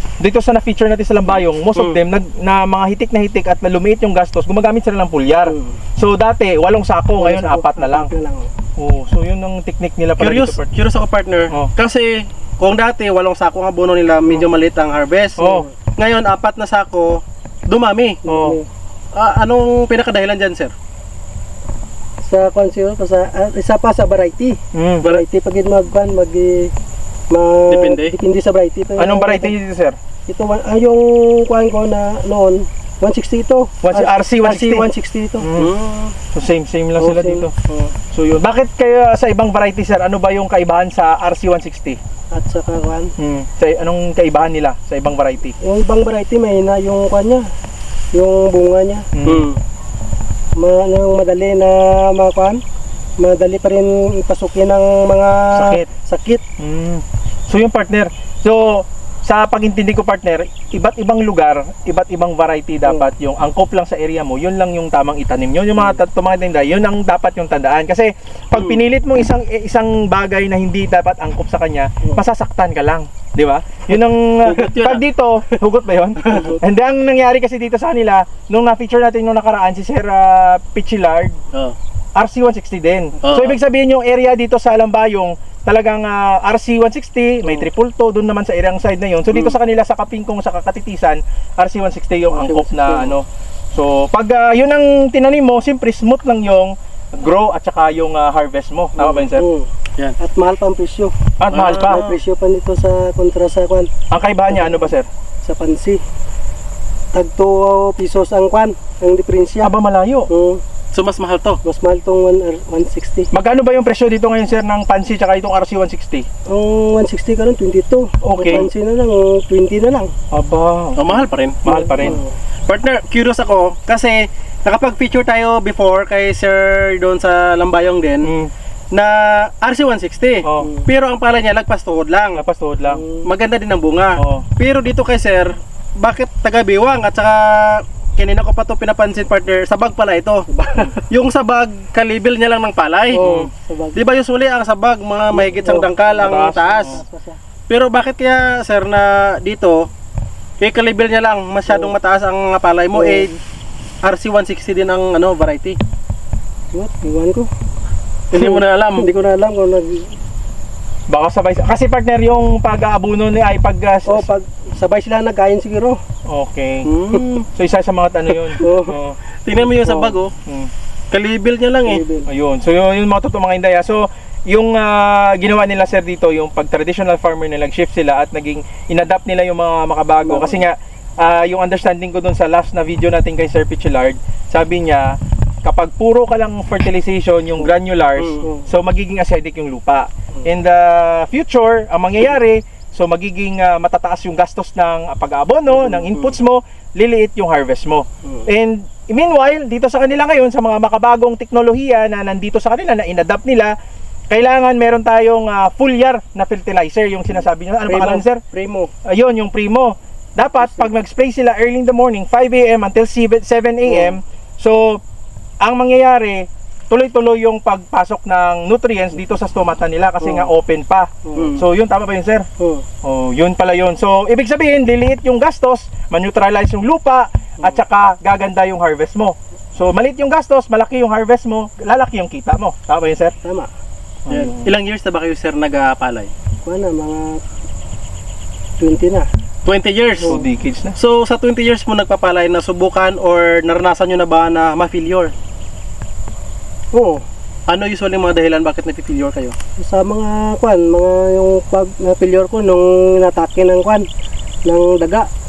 dito sa na-feature natin sa Lambayong, most of Mm. them, nag, na mga hitik na hitik at nalumiit yung gastos, gumagamit sila ng pulyar. Mm. So dati, walong sako, ngayon Sa- apat na lang. Oo, so yun ang technique nila pala Curious, dito partner. curious ako partner. Oh. Kasi kung dati walong sako ang abono nila, medyo maliit ang harvest. Oo. Ngayon apat na sako, dumami. Oo. Ah, anong pinakadahilan dyan, sir? Sa kwan siya, sa, ah, isa pa sa variety. Mm. Variety pag yun mag, eh, ma, Depende? depende sa variety. Pero Anong variety dito sir? Ito, ah, yung kwan ko na noon, 160 ito. One- RC 160. 160 ito. Mm. So same same lang Oo, sila same. dito. Oo. So yun. Bakit kaya sa ibang variety sir, ano ba yung kaibahan sa RC160? At saka kwan. Hmm. Sa, anong kaibahan nila sa ibang variety? Yung ibang variety may na yung kwan niya. Yung bunga niya. Hmm. Mm. Ma, yung madali na makwan. Madali pa rin ipasukin ng mga Sakit. sakit. Hmm. So yung partner. So sa pagintindi ko partner, iba't ibang lugar, iba't ibang variety dapat yung angkop lang sa area mo, yun lang yung tamang itanim. Yun yung mga mm. mga tinda, yun ang dapat yung tandaan. Kasi pag Mm. pinilit mo isang isang bagay na hindi dapat angkop sa kanya, Mm. masasaktan ka lang. Di ba? Yun ang Hugot yun, pag ah. dito, hugot ba 'yon? And ang nangyari kasi dito sa kanila, nung na-feature natin nung nakaraan si Sir uh, Pichilard, Oh. RC160 din. Oo. So ibig sabihin yung area dito sa Alambayong talagang ah, RC160, may triple to doon naman sa areang side na yun. So dito sa kanila sa Kapingkong sa Kakatitisan, RC160 yung angkop na ano. So pag ah, yun ang tinanim mo, simpre smooth lang yung grow at saka yung ah, harvest mo. Tama ba yun, sir? Oo. Yan. At mahal pa ang presyo. At mahal May pa. presyo pa nito sa kontra sa kwan, Ang kaibahan niya ano ba, sir? sa pansi. Tag 2 pesos ang kwan, ang diferensya. Aba malayo. Oo. So mas mahal to. mas mahal tong 1 160. Magkano ba yung presyo dito ngayon, sir, ng pansi at itong RC160? Ang 160 karon 22. Okay. Ang pansi na lang 20 na lang. Aba, Oh, mahal pa rin. mahal pa rin. Oo. Partner, curious ako kasi nakapag-feature tayo before kay Sir doon sa Lambayong din Mm, na RC160. oh, Pero ang pala niya lagpas tuhod lang. lapas tuhod lang. Maganda din ang bunga. Oo. Pero dito kay Sir, bakit taga Biwang at saka kanina ko pa to pinapansin partner, sabag pala ito. yung sabag, kalibil niya lang ng palay. Oo. Sabag. Di ba usually ang sabag, mga mahigit sang Oo. dangkal ang taas. Pero bakit kaya sir na dito, kay kalibil niya lang, masyadong mataas ang palay mo, eh RC160 din ang ano variety. What? Iwan ko. Hindi mo na alam. Hindi ko na alam kung nag Baka sabay kasi partner yung pag-aabuno ni ay pag uh, Oh, pag sabay sila nagkain siguro. Okay. Hmm. So isa sa mga ano yun. Oo. Oo. Tingnan mo yung sabag oh. Mm. Kalibil niya lang eh. Ayun. So yun yung mga totoo mga indaya. So yung ah, ginawa nila sir dito, yung pag traditional farmer nila, nag-shift sila at naging inadapt nila yung mga makabago. Kasi nga, ah, yung understanding ko dun sa last na video natin kay Sir Pichillard, sabi niya, kapag puro ka lang fertilization, yung granulars, Mm. so magiging acidic yung lupa. In the future, ang mangyayari, so magiging ah, matataas yung gastos ng pag-aabono, ng inputs mo, liliit yung harvest mo. And meanwhile, dito sa kanila ngayon, sa mga makabagong teknolohiya na nandito sa kanila, na inadapt nila, kailangan meron tayong ah, full year na fertilizer, yung sinasabi nyo. Ano Primo. pangalan, sir? Primo. Ayun, yung primo. Dapat, pag nag-spray sila early in the morning, 5 a.m. until 7 a.m., so, ang mangyayari, tuloy-tuloy yung pagpasok ng nutrients dito sa stomata nila kasi Oo. nga open pa. Mm. So, yun, tama ba yun, sir? Oh. Oh, yun pala yun. So, ibig sabihin, liliit yung gastos, maneutralize yung lupa, at saka gaganda yung harvest mo. So, maliit yung gastos, malaki yung harvest mo, lalaki yung kita mo. Tama ba yun, sir? Tama. Yan. Ilang years na ba kayo sir nagpalay? Kuha na mga 20 na. 20 years. So, decades na. So sa 20 years mo nagpapalay na subukan or naranasan nyo na ba na ma-failure? Oo. Ano usually mga dahilan bakit na-failure kayo? Sa mga kwan, mga yung pag na failure ko nung natake ng kwan ng daga,